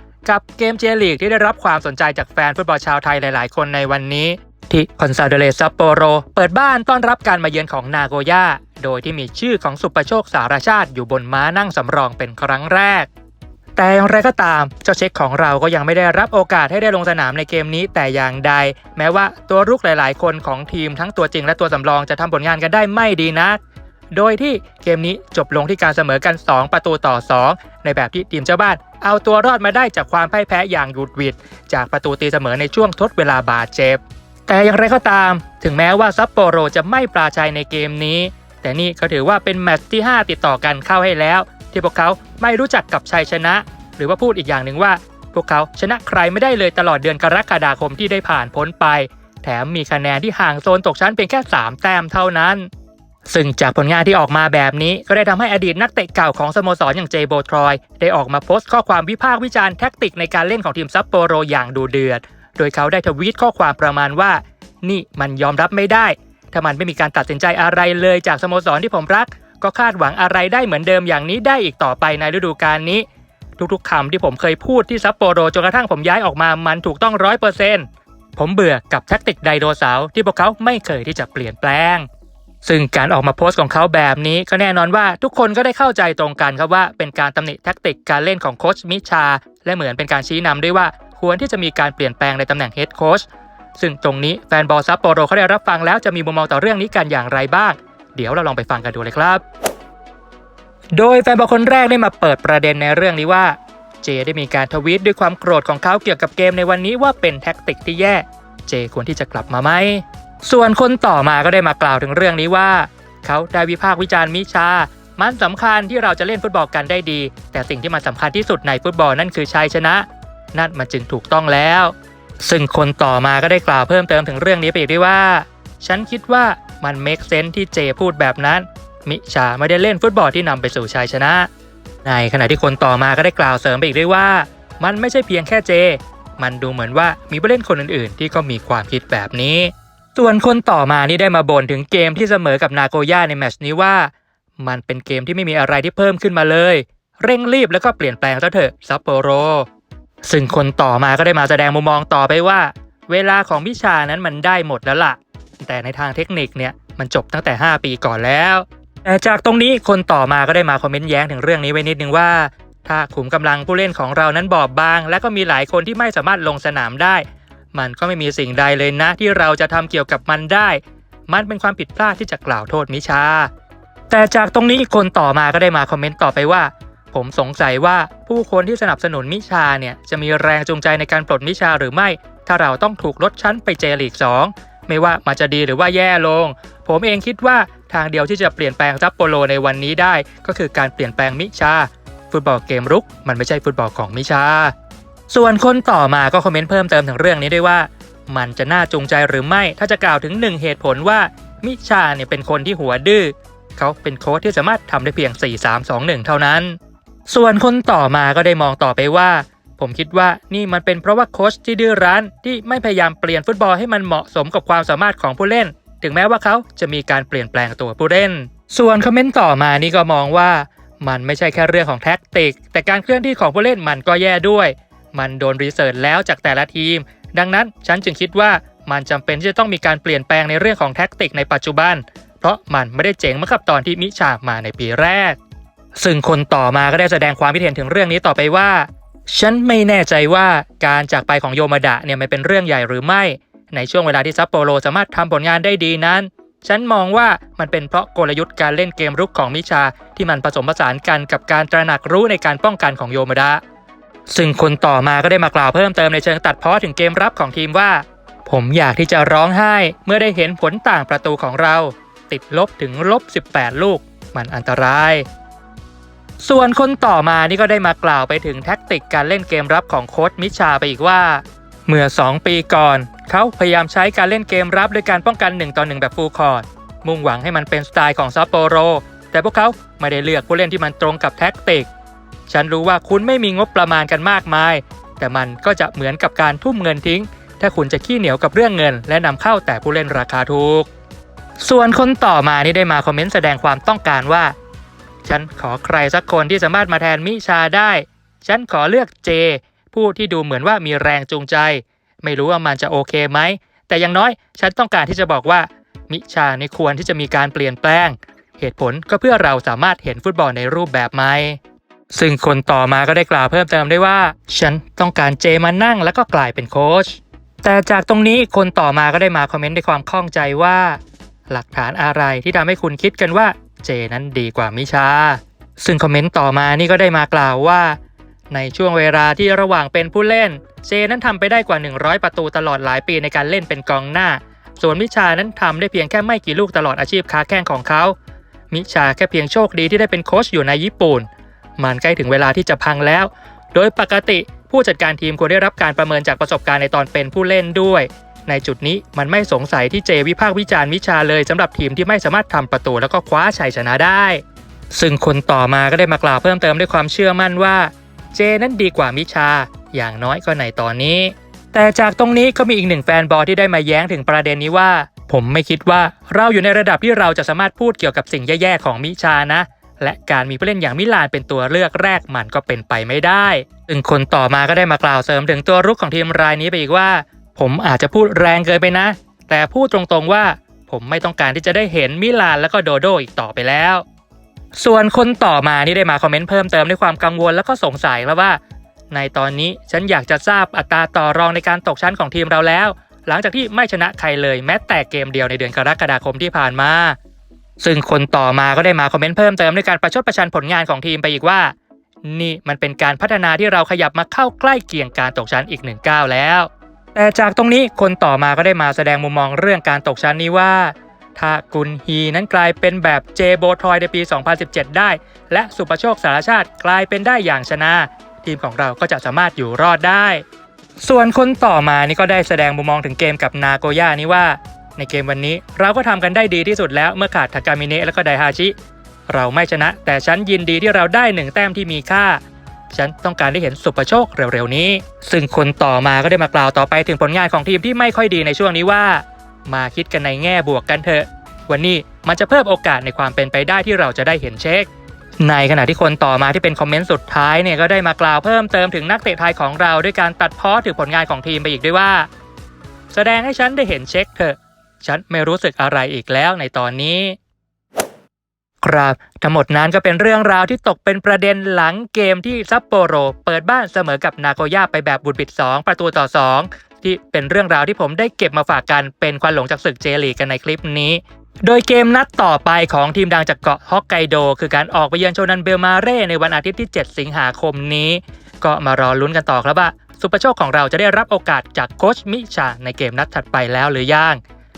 กับเกมเจลีกที่ได้รับความสนใจจากแฟนฟุตบอลชาวไทยหลาย ๆ คนในวันนี้ ที่คอนซาโดเลซัปโปโร เปิดบ้านต้อนรับการมาเยือนของนาโกย่าโดยที่มีชื่อของสุประโชคสารชาติอยู่บนม้านั่งสำรองเป็นครั้งแรก แต่อย่างไรก็ตาม เจ้าเช็คของเราก็ยังไม่ได้รับโอกาสให้ได้ลงสนามในเกมนี้แต่อย่างใด แม้ว่าตัวรุกหลาย ๆ คนของทีมทั้งตัวจริงและตัวสำรองจะทำผลงานกันได้ไม่ดีนัก โดยที่เกมนี้จบลงที่การเสมอกัน 2 ประตูต่อ 2 ในแบบที่ทีมเจ้าบ้าน เอาตัวรอดมาได้จากความพ่ายแพ้อย่างหยุดหวิด จากประตูตีเสมอในช่วงทดเวลาบาดเจ็บ แต่อย่างไรก็ตาม ถึงแม้ว่าซัปโปโรจะไม่ปราชัยในเกมนี้ แต่นี่ก็ถือว่าเป็นแมตช์ที่ 5 ติดต่อกันเข้าให้แล้ว ที่พวกเขาไม่รู้จักกับชัยชนะ หรือว่าพูดอีกอย่างหนึ่งว่า พวกเขาชนะใครไม่ได้เลยตลอดเดือนกรกฎาคมที่ได้ผ่านพ้นไป แถมมีคะแนนที่ห่างโซนตกชั้นเพียงแค่ 3 แต้มเท่านั้น ซึ่งจากผลงานที่ออกมาแบบนี้ ก็ได้ทำให้อดีตนักเตะเก่าของสโมสรอย่างเจโบทรอยได้ออกมาโพสต์ข้อความวิพากษ์วิจารณ์แท็กติกในการเล่นของทีมซัปโปโรอย่างดูเดือด โดยเขาได้ทวีตข้อความประมาณว่า นี่มันยอมรับไม่ได้ถ้ามันไม่มีการตัดสินใจอะไรเลยจากสโมสรที่ผมรัก ก็คาดหวังอะไรได้เหมือนเดิมอย่างนี้ได้อีกต่อไปในฤดูกาลนี้ ทุกๆคำที่ผมเคยพูดที่ซัปโปโรจนกระทั่งผมย้ายออกมามันถูกต้องร้อยเปอร์เซ็นต์ผมเบื่อกับแท็กติกไดโนเสาร์ที่พวกเขาไม่เคยที่จะเปลี่ยนแปลง ซึ่งการออกมาโพสต์ของเขาแบบนี้ก็แน่นอนว่าทุกคนก็ได้เข้าใจตรงกันครับว่าเป็นการตำหนิแท็กติกการเล่นของโคชมิชา และเหมือนเป็นการชี้นำด้วยว่าควรที่จะมีการเปลี่ยนแปลงในตำแหน่งเฮดโคชซึ่งตรงนี้แฟนบอลซัปโปโรเขาได้รับฟังแล้วจะมีมุมมองต่อเรื่องนี้กันอย่างไรบ้าง เดี๋ยวเราลองไปฟังกันดูเลยครับ โดยแฟนบอลคนแรกได้มาเปิดประเด็นในเรื่องนี้ว่า เจได้มีการทวีตด้วยความโกรธของเขาเกี่ยวกับเกมในวันนี้ว่าเป็นแท็กติกที่แย่ เจควรที่จะกลับมาไหม ส่วนคนต่อมาก็ได้มากล่าวถึงเรื่องนี้ว่า เขาได้วิพากษ์วิจารณ์มิชา มันสำคัญที่เราจะเล่นฟุตบอลกันได้ดี แต่สิ่งที่มันสำคัญที่สุดในฟุตบอลนั่นคือชัยชนะ นั่นมันจึงถูกต้องแล้ว ซึ่งคนต่อมาก็ได้กล่าวเพิ่มเติมถึงเรื่องนี้ไปอีกด้วยว่า ฉันคิดว่า มันเมคเซนที่เจพูดแบบนั้น มิชาไม่ได้เล่นฟุตบอลที่นำไปสู่ชัยชนะ ในขณะที่คนต่อมาก็ได้กล่าวเสริมไปอีกด้วยว่า มันไม่ใช่เพียงแค่เจ มันดูเหมือนว่ามีผู้เล่นคนอื่นๆ ที่ก็มีความคิดแบบนี้ ส่วนคนต่อมานี่ได้มาบ่นถึงเกมที่เสมอกับนาโกย่าในแมชนี้ว่า มันเป็นเกมที่ไม่มีอะไรที่เพิ่มขึ้นมาเลย เร่งรีบแล้วก็เปลี่ยนแปลงซะเถอะซัปโปโรซึ่งคนต่อมาก็ได้มาแสดงมุมมองต่อไปว่า เวลาของพิชานั้นมันได้หมดแล้วล่ะ แต่ในทางเทคนิคเนี่ยมันจบตั้งแต่ 5 ปีก่อนแล้วแต่จากตรงนี้คนต่อมาก็ได้มาคอมเมนต์แย้งถึงเรื่องนี้ไว้นิดนึงว่า ถ้าขุมกำลังผู้เล่นของเรานั้นบอบบาง และก็มีหลายคนที่ไม่สามารถลงสนามได้ มันก็ไม่มีสิ่งใดเลยนะ ที่เราจะทำเกี่ยวกับมันได้ มันเป็นความผิดพลาดที่จะกล่าวโทษมิชา แต่จากตรงนี้คนต่อมาก็ได้มาคอมเมนต์ต่อไปว่า ผมสงสัยว่าผู้คนที่สนับสนุนมิชาเนี่ยจะมีแรงจูงใจในการปลดมิชาหรือไม่ ถ้าเราต้องถูกลดชั้นไปเจลีก2 ไม่ว่ามันจะดีหรือว่าแย่ลง ผมเองคิดว่าทางเดียวที่จะเปลี่ยนแปลงซัปโปโรในวันนี้ได้ ก็คือการเปลี่ยนแปลงมิชา ฟุตบอลเกมรุก มันไม่ใช่ฟุตบอลของมิชา ส่วนคนต่อมาก็คอมเมนต์เพิ่มเติมถึงเรื่องนี้ด้วยว่า มันจะน่าจูงใจหรือไม่ ถ้าจะกล่าวถึงหนึ่งเหตุผลว่ามิชาเนี่ยเป็นคนที่หัวดื้อเขาเป็นโค้ชที่สามารถทำได้เพียง 4-3-2-1 เท่านั้น ส่วนคนต่อมาก็ได้มองต่อไปว่า ผมคิดว่านี่มันเป็นเพราะว่าโค้ชที่ดื้อรั้นที่ไม่พยายามเปลี่ยนฟุตบอลให้มันเหมาะสมกับความสามารถของผู้เล่น ถึงแม้ว่าเขาจะมีการเปลี่ยนแปลงตัวผู้เล่น ส่วนคอมเมนต์ต่อมานี่ก็มองว่า มันไม่ใช่แค่เรื่องของแท็กติก แต่การเคลื่อนที่ของผู้เล่นมันก็แย่ด้วย มันโดนรีเสิร์ชแล้วจากแต่ละทีม ดังนั้นฉันจึงคิดว่ามันจำเป็นที่จะต้องมีการเปลี่ยนแปลงในเรื่องของแท็กติกในปัจจุบัน เพราะมันไม่ได้เจ๋งเมื่อกับตอนที่มิชามาในปีแรก ซึ่งคนต่อมาก็ได้แสดงความคิดเห็นถึงเรื่องนี้ต่อไปว่า ฉันไม่แน่ใจว่าการจากไปของโยมาดะเนี่ยมันเป็นเรื่องใหญ่หรือไม่ ในช่วงเวลาที่ซัปโปโรสามารถทำผลงานได้ดีนั้น ฉันมองว่ามันเป็นเพราะกลยุทธ์การเล่นเกมรุกของมิชา ที่มันผสมผสานกันกับการตระหนักรู้ในการป้องกันของโยมาดะซึ่งคนต่อมาก็ได้มากล่าวเพิ่มเติมในเชิงตัดเพ้อถึงเกมรับของทีมว่า ผมอยากที่จะร้องไห้เมื่อได้เห็นผลต่างประตูของเรา ติดลบถึงลบ 18 ลูก มันอันตราย ส่วนคนต่อมานี่ก็ได้มากล่าวไปถึงแท็กติกการเล่นเกมรับของโค้ชมิชาไปอีกว่า เมื่อ 2 ปีก่อน เขาพยายามใช้การเล่นเกมรับด้วยการป้องกัน1ต่อ1แบบฟูลคอร์ดมุ่งหวังให้มันเป็นสไตล์ของซัปโปโร แต่พวกเขาไม่ได้เลือกผู้เล่นที่มันตรงกับแท็กติก ฉันรู้ว่าคุณไม่มีงบประมาณกันมากมาย แต่มันก็จะเหมือนกับการทุ่มเงินทิ้ง ถ้าคุณจะขี้เหนียวกับเรื่องเงิน และนำเข้าแต่ผู้เล่นราคาถูก ส่วนคนต่อมานี่ได้มาคอมเมนต์แสดงความต้องการว่า ฉันขอใครสักคนที่สามารถมาแทนมิชาได้ ฉันขอเลือกเจ ผู้ที่ดูเหมือนว่ามีแรงจูงใจ ไม่รู้ว่ามันจะโอเคไหม แต่อย่างน้อยฉันต้องการที่จะบอกว่า มิชาในควรที่จะมีการเปลี่ยนแปลง เหตุผลก็เพื่อเราสามารถเห็นฟุตบอลในรูปแบบใหม่ซึ่งคนต่อมาก็ได้กล่าวเพิ่มเติมได้ว่า ฉันต้องการเจมานั่งแล้วก็กลายเป็นโค้ชแต่จากตรงนี้คนต่อมาก็ได้มาคอมเมนต์ด้วยความข้องใจว่า หลักฐานอะไรที่ทำให้คุณคิดกันว่า เจนั้นดีกว่ามิชา ซึ่งคอมเมนต์ต่อมานี่ก็ได้มากล่าวว่า ในช่วงเวลาที่ระหว่างเป็นผู้เล่น เจนั้นทำไปได้กว่า 100 ประตูตลอดหลายปีในการเล่นเป็นกองหน้า ส่วนมิชานั้นทำได้เพียงแค่ไม่กี่ลูกตลอดอาชีพค้าแข้งของเขา มิชาแค่เพียงโชคดีที่ได้เป็นโค้ชอยู่ในญี่ปุ่น มันใกล้ถึงเวลาที่จะพังแล้ว โดยปกติผู้จัดการทีมควรได้รับการประเมินจากประสบการณ์ในตอนเป็นผู้เล่นด้วย ในจุดนี้มันไม่สงสัยที่เจวิพากษ์วิจารณ์วิชาเลยสำหรับทีมที่ไม่สามารถทำประตูแล้วก็คว้าชัยชนะได้ ซึ่งคนต่อมาก็ได้มากล่าวเพิ่มเติมด้วยความเชื่อมั่นว่า เจนั้นดีกว่ามิชา อย่างน้อยก็ในตอนนี้ แต่จากตรงนี้ก็มีอีกหนึ่งแฟนบอลที่ได้มาแย้งถึงประเด็นนี้ว่า ผมไม่คิดว่าเราอยู่ในระดับที่เราจะสามารถพูดเกี่ยวกับสิ่งแย่ๆของมิชานะและการมีผู้เล่นอย่างมิลานเป็นตัวเลือกแรกมันก็เป็นไปไม่ได้ ซึ่งคนต่อมาก็ได้มากล่าวเสริมถึงตัวรุกของทีมรายนี้ไปอีกว่า ผมอาจจะพูดแรงเกินไปนะ แต่พูดตรงๆว่า ผมไม่ต้องการที่จะได้เห็นมิลานแล้วก็โดโดอีกต่อไปแล้ว ส่วนคนต่อมานี่ได้มาคอมเมนต์เพิ่มเติมด้วยความกังวลแล้วก็สงสัยแล้วว่า ในตอนนี้ฉันอยากจะทราบอัตราต่อรองในการตกชั้นของทีมเราแล้ว หลังจากที่ไม่ชนะใครเลยแม้แต่เกมเดียวในเดือนกรกฎาคมที่ผ่านมา ซึ่งคนต่อมาก็ได้มาคอมเมนต์เพิ่มเติมด้วยการประชดประชันผลงานของทีมไปอีกว่า นี่มันเป็นการพัฒนาที่เราขยับมาเข้าใกล้เคียงการตกชั้นอีกหนึ่งก้าวแล้ว แต่จากตรงนี้คนต่อมาก็ได้มาแสดงมุมมองเรื่องการตกชั้นนี้ว่า ถ้ากุนฮีนั้นกลายเป็นแบบเจโบทอยในปี 2017 ได้ และสุประโชคสารชาติกลายเป็นได้อย่างชนะ ทีมของเราก็จะสามารถอยู่รอดได้ ส่วนคนต่อมานี่ก็ได้แสดงมุมมองถึงเกมกับนาโกย่านี้ว่า ในเกมวันนี้เราก็ทำกันได้ดีที่สุดแล้วเมื่อขาดทากามิเนะและก็ไดฮาชิ เราไม่ชนะ แต่ฉันยินดีที่เราได้หนึ่งแต้มที่มีค่า ฉันต้องการได้เห็นสุปโชคเร็วๆนี้ ซึ่งคนต่อมาก็ได้มากล่าวต่อไปถึงผลงานของทีมที่ไม่ค่อยดีในช่วงนี้ว่า มาคิดกันในแง่บวกกันเถอะ วันนี้มันจะเพิ่มโอกาสในความเป็นไปได้ที่เราจะได้เห็นเช็ค ในขณะที่คนต่อมาที่เป็นคอมเมนต์สุดท้ายเนี่ยก็ได้มากล่าวเพิ่มเติมถึงนักเตะไทยของเราด้วยการตัดพ้อถึงผลงานของทีมไปอีกด้วยว่า แสดงให้ฉันได้เห็นเช็คเถอะ ฉันไม่รู้สึกอะไรอีกแล้วในตอนนี้ ครับ ทั้งหมดนั้นก็เป็นเรื่องราวที่ตกเป็นประเด็นหลังเกมที่ซัปโปโร เปิดบ้านเสมอกับนาโกย่าไปแบบบุดบิด 2 ประตูต่อ 2 ที่เป็นเรื่องราวที่ผมได้เก็บมาฝากกันเป็นควันหลงจากศึกเจลีกันในคลิปนี้ โดยเกมนัดต่อไปของทีมดังจากเกาะฮอกไกโด คือการออกไปเยือนโชนันเบลมาเร่ในวันอาทิตย์ที่ 7 สิงหาคมนี้ ก็มารอลุ้นกันต่อครับว่าสุปโชคของเราจะได้รับโอกาสจากโคชมิชาในเกมนัดถัดไปแล้วหรือยัง